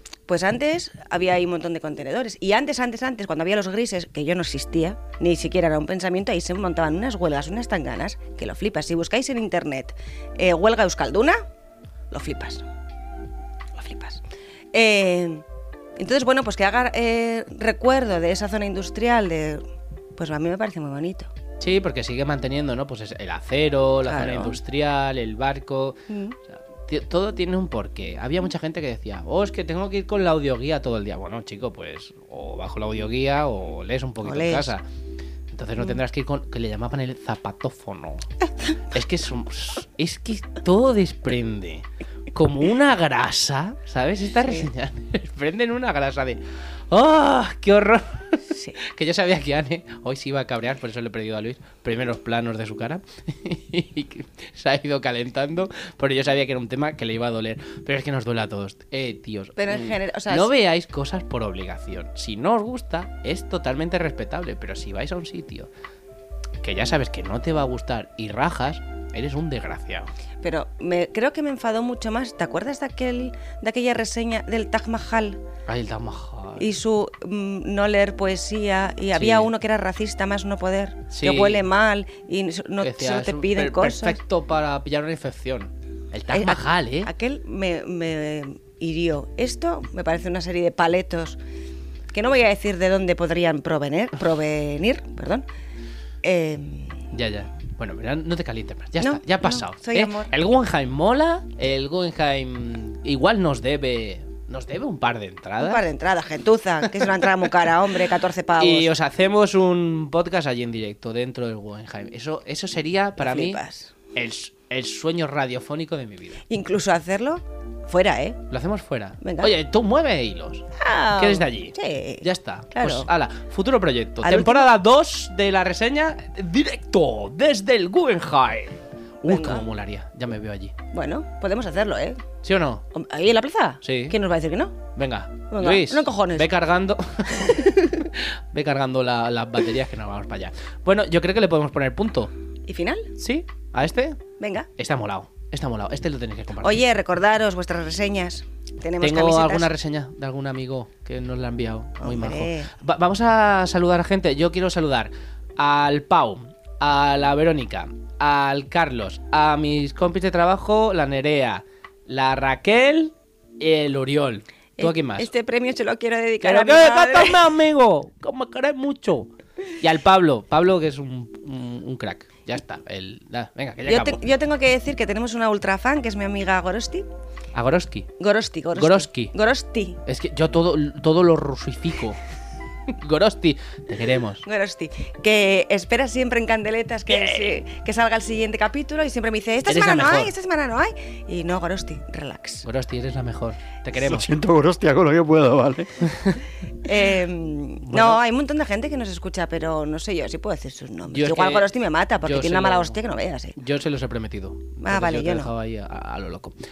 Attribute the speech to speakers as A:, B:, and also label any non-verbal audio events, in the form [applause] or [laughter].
A: Pues antes había ahí un montón de contenedores. Y antes, antes, antes, cuando había los grises, que yo no existía, ni siquiera era un pensamiento, ahí se montaban unas huelgas, unas tanganas, que lo flipas. Si buscáis en internet eh, huelga euskalduna, lo flipas. Lo flipas. Eh, entonces, bueno, pues que haga eh, recuerdo de esa zona industrial, de, pues a mí me parece muy bonito.
B: Sí, porque sigue manteniendo, ¿no? Pues es el acero, la zona
A: Claro.
B: industrial, el barco. O sea, ti- todo tiene un porqué. Había mucha gente que decía, oh, es que tengo que ir con la audioguía todo el día. Bueno, chico, pues o bajo la audioguía o lees un poquito
A: O lees. Mm.
B: en casa. Entonces no tendrás que ir con que le llamaban el zapatófono. es que somos, es que todo desprende como una grasa, ¿sabes? Estas [laughs] reseñas desprenden una grasa de ¡Oh, qué horror!
A: Sí.
B: [laughs] Que yo sabía que Anne hoy se iba a cabrear, por eso le he pedido a Luis primeros planos de su cara. [laughs] y que se ha ido calentando, pero yo sabía que era un tema que le iba a doler. Pero es que nos duele a todos. Eh, tíos.
A: Pero en
B: mm,
A: general, o sea,
B: no
A: es-
B: veáis cosas por obligación. Si no os gusta, es totalmente respetable. Pero si vais a un sitio que ya sabes que no te va a gustar y rajas, eres un desgraciado.
A: Pero me, creo que me enfadó mucho más. ¿Te acuerdas de, aquel, de aquella reseña del Taj Mahal?
B: Ay, el Taj Mahal.
A: y su mm, no leer poesía y había uno que era racista más no poder
B: Sí.
A: que huele mal y so- no
B: Que decía,
A: solo
B: "Es
A: te
B: un-
A: piden
B: per-
A: cosas
B: Perfecto para pillar una infección. El
A: Eh,
B: Taj
A: a-
B: Mahal, ¿eh?
A: aquel me, me hirió esto me parece una serie de paletos que no voy a decir de dónde podrían
B: [laughs]
A: provenir provenir perdón Eh,
B: Ya, ya. Bueno, mira, no te calientes más. Ya
A: No,
B: está, ya ha
A: no,
B: pasado.
A: soy
B: ¿eh?
A: amor.
B: El Guggenheim mola. El Guggenheim igual nos debe. Nos debe un par de entradas.
A: un par de entradas gentuza que es una entrada muy cara hombre 14 pavos
B: y os hacemos un podcast allí en directo, dentro del Guggenheim. Eso, eso sería para mí
A: Flipas.
B: el, s- el sueño radiofónico de mi vida.
A: incluso hacerlo fuera eh
B: Lo hacemos fuera.
A: Venga.
B: Oye, tú mueve hilos.
A: Ah,
B: ¿Qué desde allí?
A: sí.
B: Ya está.
A: Claro.
B: Pues, ala, futuro proyecto.
A: Al
B: Temporada 2 de la reseña, directo, desde el Guggenheim. Uy,
A: Venga.
B: cómo molaría. Ya me veo allí.
A: bueno podemos hacerlo eh
B: ¿Sí o no?
A: Hom- ahí en la plaza
B: Sí.
A: quién nos va a decir que no
B: Venga,
A: Venga,
B: Luis,
A: no cojones.
B: ve cargando, [laughs] ve cargando la- las baterías que nos vamos para allá. Bueno, yo creo que le podemos poner punto,
A: y final
B: ¿sí? ¿A este?
A: Venga.
B: Está molado, está molado. Este lo tenéis que compartir.
A: Oye, recordaros vuestras reseñas. Tenemos
B: tengo
A: camisetas.
B: alguna reseña de algún amigo que nos la ha enviado, muy majo.
A: Hombre.
B: Va- vamos a saludar a gente. Yo quiero saludar al Pau, a la Verónica, al Carlos, a mis compis de trabajo, la Nerea, la Raquel y el Oriol. ¿Tú a quién más?
A: Este premio se lo quiero
B: Que
A: dedicar
B: no
A: a mi
B: quiero
A: madre.
B: dejar más, amigo. Como me queréis mucho. Y al Pablo. Pablo, que es un, un- un crack. Ya está. El, da, venga, pues. que ya
A: Yo,
B: acabo.
A: te- yo tengo que decir que tenemos una ultra fan que es mi amiga Gorosti.
B: A Gorosky.
A: Gorosti, Gorosti.
B: Goroski.
A: Gorosti.
B: Es que yo todo, todo lo rusifico. Gorosti, te queremos.
A: Gorosti, que espera siempre en candeletas que, se- que salga el siguiente capítulo y siempre me dice, esta
B: Eres
A: semana
B: la
A: no hay,
B: mejor".
A: esta semana no hay. Y no, Gorosti, relax.
B: Gorosti, eres la mejor. Te
C: Lo
B: queremos.
C: siento, Gorostia, con lo que puedo, ¿vale?
A: Eh, no, hay un montón de gente que nos escucha, pero no sé yo si puedo decir sus nombres.
B: Yo es
A: Igual
B: que-
A: Gorosti me mata porque
B: yo
A: tiene
B: se
A: una mala
B: lo-
A: hostia que no veas, eh.
B: Yo se los he prometido. Entonces
A: Ah, vale,
B: yo, te
A: yo
B: he
A: no.
B: dejado ahí a, a lo loco.